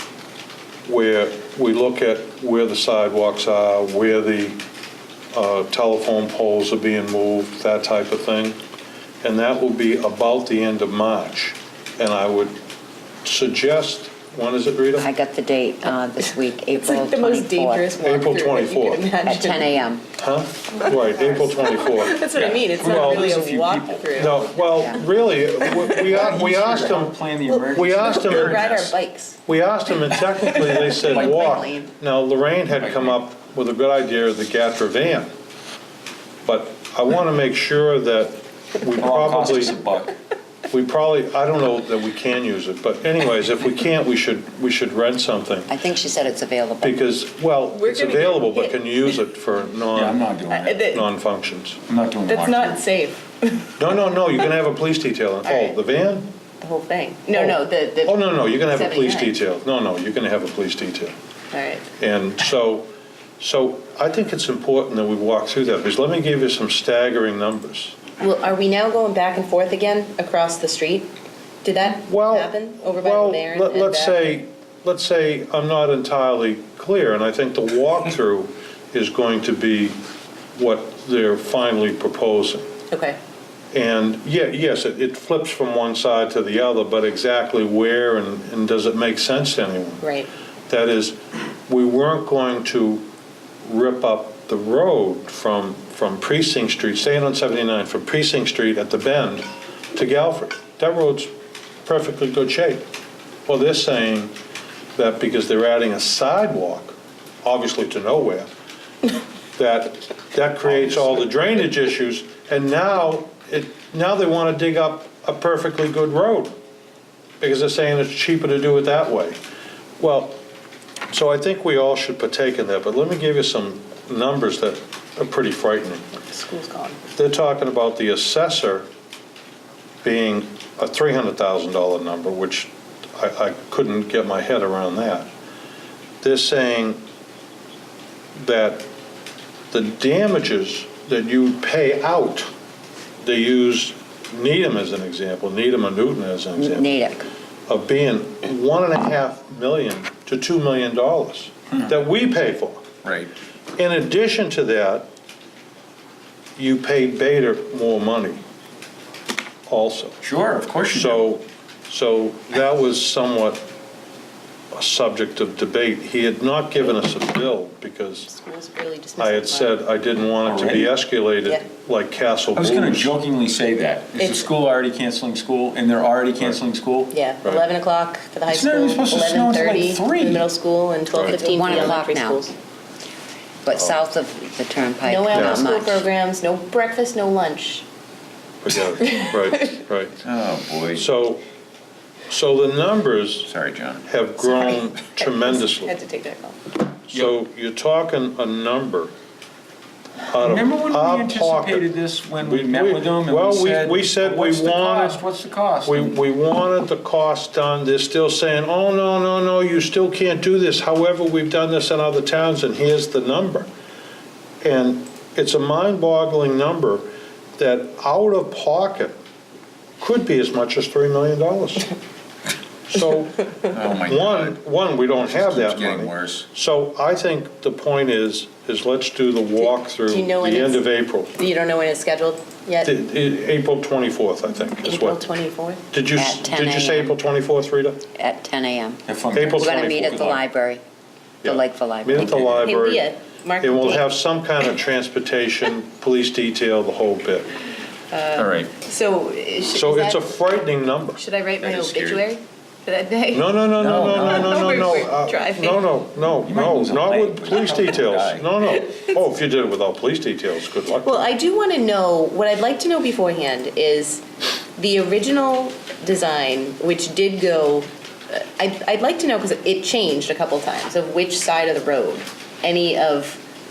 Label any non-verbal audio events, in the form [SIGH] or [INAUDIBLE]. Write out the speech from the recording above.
where we look at where the sidewalks are, where the uh, telephone poles are being moved, that type of thing. And that will be about the end of March. And I would suggest, when is it, Rita? I got the date uh, [LAUGHS] this week, April 24th. It's like the most dangerous walkthrough April that you 24th. could imagine. At 10 a.m. Huh? Right, April 24th. That's what I mean, it's Well, not really a there's a few people. walkthrough. No, well, really, we- we a- we asked Don't them, Plan the emergency. we asked them- Ride our preparedness. bikes. we asked them, and technically, [LAUGHS] they said walk. lane. Now, Lorraine had come up with a good idea of the Gatra van, but I want to make sure that we It all costs probably, us a buck. we probably, I don't know that we can use it, but anyways, if we can't, we should, we should rent something, I think she said it's available. because, well, We're it's gonna get available, but hit. can you use it for Yeah, I'm non, not doing Uh, it. that- non-functions? I'm not doing a That's not walkthrough. safe, No, no, no, you're going to have a police detail, All oh, right. the van? the whole thing. No, no, the, the. Oh, no, no, you're going to have a police 79. detail. No, no, you're going to have a police detail. All right. And so, so I think it's important that we walk through that, because let me give you some staggering numbers. Well, are we now going back and forth again across the street? Did that Well, happen over by well, the mayor? let- and let's back? say, let's say I'm not entirely clear, and I think the walkthrough is going to be what they're finally proposing. Okay, And, yeah, yes, it it flips from one side to the other, but exactly where and and does it make sense to anyone? right. That is, we weren't going to rip up the road from, from Precinct Street, staying on 79, from Precinct Street at the bend to Galphie. That road's perfectly good shape. Well, they're saying that because they're adding a sidewalk, obviously to nowhere, that, that creates all the drainage issues, and now, it, now they want to dig up a perfectly good road, because they're saying it's cheaper to do it that way. Well, so I think we all should partake in that, but let me give you some numbers that are pretty frightening. School's gone. They're talking about the assessor being a $300,000 number, which I, I couldn't get my head around that. They're saying that the damages that you pay out, they use Needham as an example, Needham and Newton as an example Natick. of being one and a half million to two million dollars Hmm. that we pay for. Right. In addition to that, you pay Bader more money also. Sure, of course you do. So, so that was somewhat a subject of debate. He had not given us a bill because School's really just. I had missing fun. said I didn't want it to be escalated like Castle I was going to Blues. jokingly say that. Is the It's- school already canceling school and they're already canceling school? Yeah, Right. 11 o'clock for the high It's school, not even supposed to snow until like 11:30 for three. the middle school, and 12:15 for One o'clock the elementary now. schools. But south of the turnpike, No not after-school much. programs, no breakfast, no lunch. Forget it. Right, right. Oh, boy. So, so the numbers Sorry, John. have grown tremendously. Had to take that call. So you're talking a number out of Remember when our we pocket. anticipated this, when We- we met we- with them and well, we- we said? we said we "What's the wanted- cost? What's the cost? We, we wanted the cost done, they're still saying, oh, no, no, no, you still can't do this. However, we've done this in other towns and here's the number. And it's a mind-boggling number that out of pocket could be as much as $3 million. So, Oh, my one, God. one, we don't have Keeps that money. getting worse. So I think the point is, is let's do the do you walkthrough, know when the end of it's- April. You don't know when it's scheduled yet? The- i- April 24th, I think, is April what. 24th? Did you, s- At 10 did you say a.m.. April 24th, Rita? At 10 a.m. Have fun. April We're going to meet 24th. at the library, the Yeah. Lakeville Meet Library. at the Hey, library. Leah, mark And the we'll date. have some kind of transportation, police detail, the whole bit. All right. So, is- So is it's a that- frightening number. should I write my That is scary. obituary for that day? [LAUGHS] No, no, no, no, no, no, no, no, We're- no. we're Uh, driving. No, no, no, You might no, lose a not leg, with but police not with a details. guy. No, [LAUGHS] no. Oh, if you did it without police details, good luck. Well, I do want to know, what I'd like to know beforehand is the original design, which did go, uh, I'd, I'd like to know, because it changed a couple times, of which side of the road any of